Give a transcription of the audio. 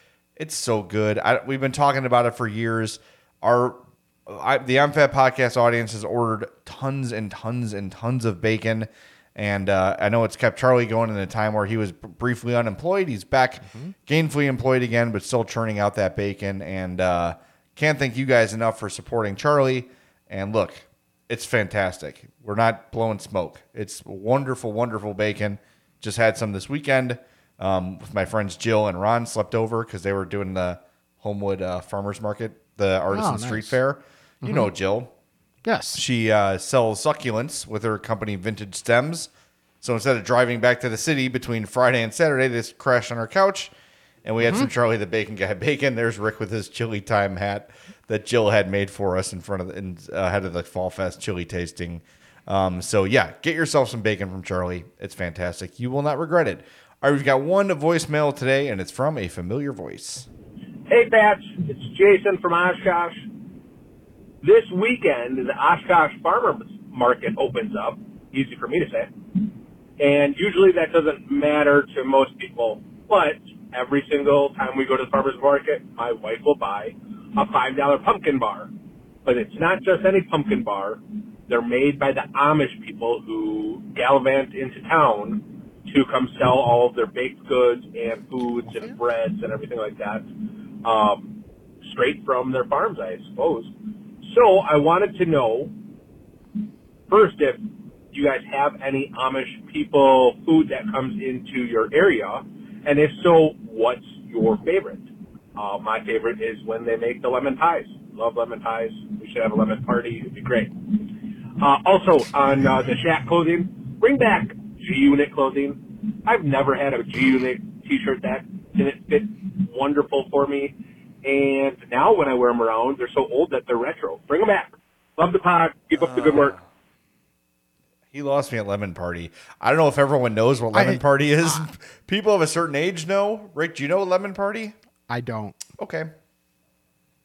It's so good. I, we've been talking about it for years. Our I, the I'm Fat podcast audience has ordered tons and tons and tons of bacon, and uh, I know it's kept Charlie going in a time where he was b- briefly unemployed. He's back gainfully employed again, but still churning out that bacon. And uh, can't thank you guys enough for supporting Charlie. And look, it's fantastic. We're not blowing smoke. It's wonderful, wonderful bacon. Just had some this weekend um, with my friends Jill and Ron. Slept over because they were doing the Homewood uh, Farmers Market, the Artisan Oh, Street nice. Mm-hmm. Fair. You know Jill. Yes. She uh, sells succulents with her company Vintage Stems. So instead of driving back to the city between Friday and Saturday, they just crashed on her couch. And we had some Charlie the Bacon Guy bacon. There's Rick with his chili time hat that Jill had made for us in front of the, in, uh, ahead of the Fall Fest chili tasting. Um, so yeah, get yourself some bacon from Charlie. It's fantastic. You will not regret it. All right, we've got one voicemail today, and it's from a familiar voice. Hey, Pats. It's Jason from Oshkosh. This weekend, the Oshkosh Farmer Market opens up. Easy for me to say. And usually that doesn't matter to most people. But every single time we go to the farmer's market, my wife will buy a $5 pumpkin bar. But it's not just any pumpkin bar. They're made by the Amish people who gallivant into town to come sell all of their baked goods and foods and breads and everything like that um, straight from their farms, I suppose. So I wanted to know first if you guys have any Amish people food that comes into your area, and if so, what's your favorite? Uh, my favorite is when they make the lemon pies. Love lemon pies. We should have a lemon party. It'd be great. Uh, also on uh, the Shack clothing, bring back G Unit clothing. I've never had a G Unit T-shirt that didn't fit wonderful for me, And now when I wear them around, they're so old that they're retro. Bring them back. Love the pod. Keep up the good work. He lost me at Lemon Party. I don't know if everyone knows what Lemon I- uh, Party is. People of a certain age know. Rick, do you know what Lemon Party? I don't. Okay.